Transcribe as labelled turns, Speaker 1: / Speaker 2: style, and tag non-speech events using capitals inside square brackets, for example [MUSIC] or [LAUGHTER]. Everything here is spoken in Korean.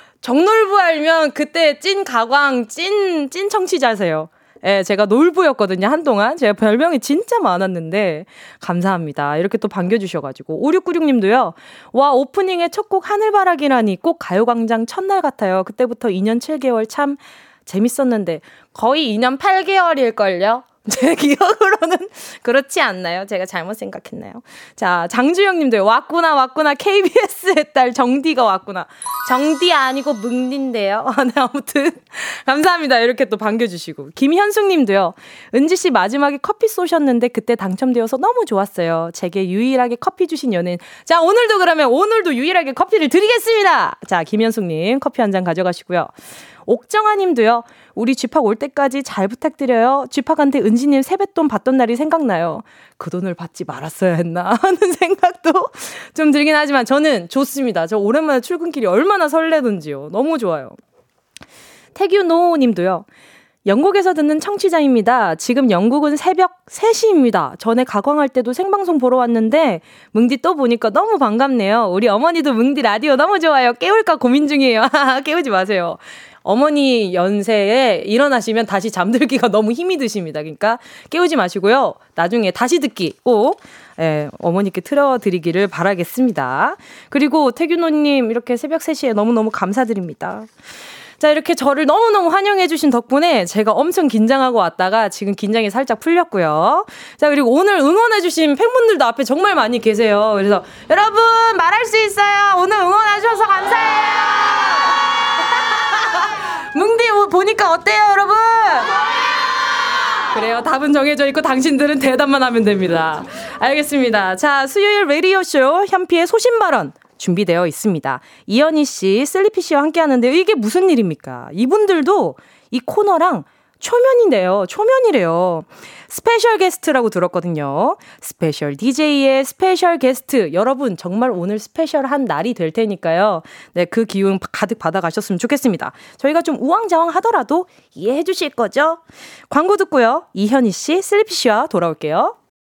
Speaker 1: 정놀부 알면 그때 찐 가광, 찐, 찐 청취자세요. 예, 제가 놀부였거든요, 한동안. 제가 별명이 진짜 많았는데, 감사합니다. 이렇게 또 반겨주셔가지고. 5696님도요, 와, 오프닝의 첫 곡 하늘바라기라니 꼭 가요광장 첫날 같아요. 그때부터 2년 7개월 참 재밌었는데, 거의 2년 8개월일걸요? [LAUGHS] 제 기억으로는 그렇지 않나요? 제가 잘못 생각했나요? 자, 장주영 님들 왔구나 왔구나 KBS의 딸 정디가 왔구나. 정디 아니고 뭉디인데요. [LAUGHS] 아, 네, 아무튼 감사합니다. 이렇게 또 반겨 주시고. 김현숙 님도요. 은지 씨 마지막에 커피 쏘셨는데 그때 당첨되어서 너무 좋았어요. 제게 유일하게 커피 주신 연예인. 자, 오늘도 그러면 오늘도 유일하게 커피를 드리겠습니다. 자, 김현숙 님 커피 한 잔 가져가시고요. 옥정아 님도요. 우리 쥐팍 올 때까지 잘 부탁드려요. 쥐팍한테 은지님 세뱃돈 받던 날이 생각나요. 그 돈을 받지 말았어야 했나 [LAUGHS] 하는 생각도 좀 들긴 하지만 저는 좋습니다. 저 오랜만에 출근길이 얼마나 설레던지요. 너무 좋아요. 태규노 님도요. 영국에서 듣는 청취자입니다. 지금 영국은 새벽 3시입니다. 전에 가광할 때도 생방송 보러 왔는데 뭉디 또 보니까 너무 반갑네요. 우리 어머니도 뭉디 라디오 너무 좋아요. 깨울까 고민 중이에요. 깨우지 마세요. 어머니 연세에 일어나시면 다시 잠들기가 너무 힘이 드십니다. 그러니까 깨우지 마시고요. 나중에 다시 듣기 꼭 예, 어머니께 틀어드리기를 바라겠습니다. 그리고 태균호님 이렇게 새벽 3시에 너무너무 감사드립니다. 자, 이렇게 저를 너무너무 환영해주신 덕분에 제가 엄청 긴장하고 왔다가 지금 긴장이 살짝 풀렸고요. 자, 그리고 오늘 응원해주신 팬분들도 앞에 정말 많이 계세요. 그래서 여러분, 말할 수 있어요. 오늘 응원해주셔서 [LAUGHS] 감사해요. 뭉디 오- 보니까 어때요, 여러분? 그래요. 답은 정해져 있고 당신들은 대답만 하면 됩니다. 알겠습니다. 자, 수요일 라디오쇼 현피의 소신발언 준비되어 있습니다. 이현희 씨, 셀리피 씨와 함께 하는데요. 이게 무슨 일입니까? 이분들도 이 코너랑 초면인데요. 초면이래요. 스페셜 게스트라고 들었거든요. 스페셜 DJ의 스페셜 게스트. 여러분, 정말 오늘 스페셜한 날이 될 테니까요. 네, 그 기운 가득 받아가셨으면 좋겠습니다. 저희가 좀 우왕좌왕 하더라도 이해해 주실 거죠? 광고 듣고요. 이현희 씨, 슬리피 씨와 돌아올게요.